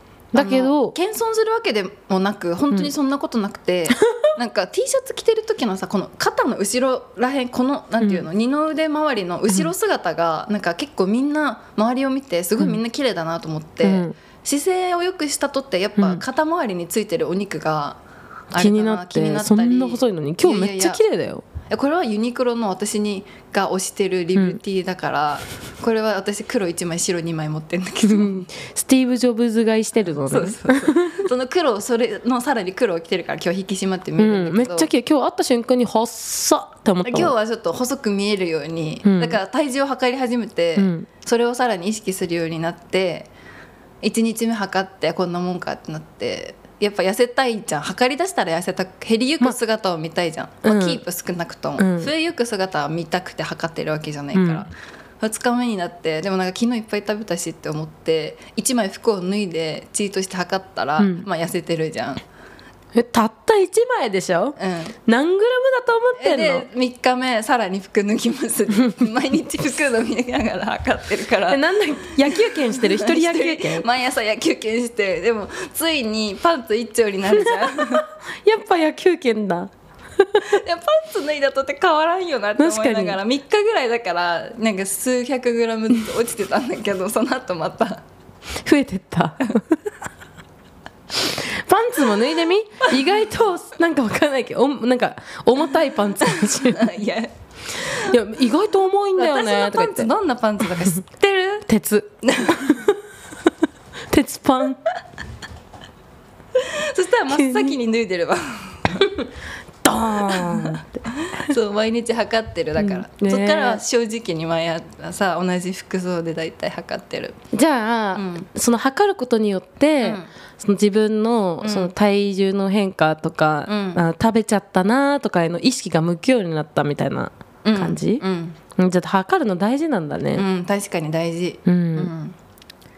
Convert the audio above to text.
だけあどの謙遜するわけでもなく本当にそんなことなくて、 なんか T シャツ着てる時のさこの肩の後ろらへんこのなんていうの、二の腕周りの後ろ姿がなんか結構みんな周りを見てすごいみんな綺麗だなと思って、うん姿勢をよくしたとってやっうぱん肩周りについてるお肉があれ気かになって気になったそりんな細いのに今日めっちゃ綺麗だよいやこれはユニクロの私にが推してるリブティだから、これは私黒1枚白2枚持ってるんだけど。うんスティーブ・ジョブズ買いしてるのそで、う そうそうその黒をそれのさらに黒を着てるから今日引き締まって見えるうんんめだっけど、ちゃ綺麗今日会った瞬間に細っって思った今もん日はちょっと細く見えるように、うんだから体重を測り始めて、うんそれをさらに意識するようになって1日目測ってこんなもんかってなってやっぱ痩せたいじゃん測り出したら痩せた減りゆく姿を見たいじゃん、ままあうんキープ少なくとも、うん増えゆく姿は見たくて測ってるわけじゃないから、2日目になってでもなんか昨日いっぱい食べたしって思って1枚服を脱いでチートして測ったら、うんまあ痩せてるじゃん。うんえたった1枚でしょ何グラムだと思ってんので3日目さらに服脱ぎ ます毎日服脱ぎながら測ってるからえなんだ野球拳して る一人野球一拳人毎朝野球拳してでもついにパンツ一丁になるじ ゃんいやっぱ野球拳だやパンツ脱いだとって変わらんよなって思いな確がから3日ぐらいだからなんか数百グラムずつ落ちてたんだけどその後また 増えてった パンツも脱いでみ意外となんかわかんないけどおなんか重たいパンツにしいやいや意外と重いんだよ私ねのとかパン言ってツどんなパンツだか 知ってる鉄鉄パンそしたら真っ先に脱いでればドーンっ てそう毎日測ってるだから、うんねそっからは正直に毎朝同じ服装で大体測ってるじゃあ、うんその測ることによって、うんその自分のうんその体重の変化とか、うんあ食べちゃったなとかへの意識が向くようになったみたいな感じう、ん、うんじゃあ測るの大事なんだうねんうん確かに大事、うん、うん、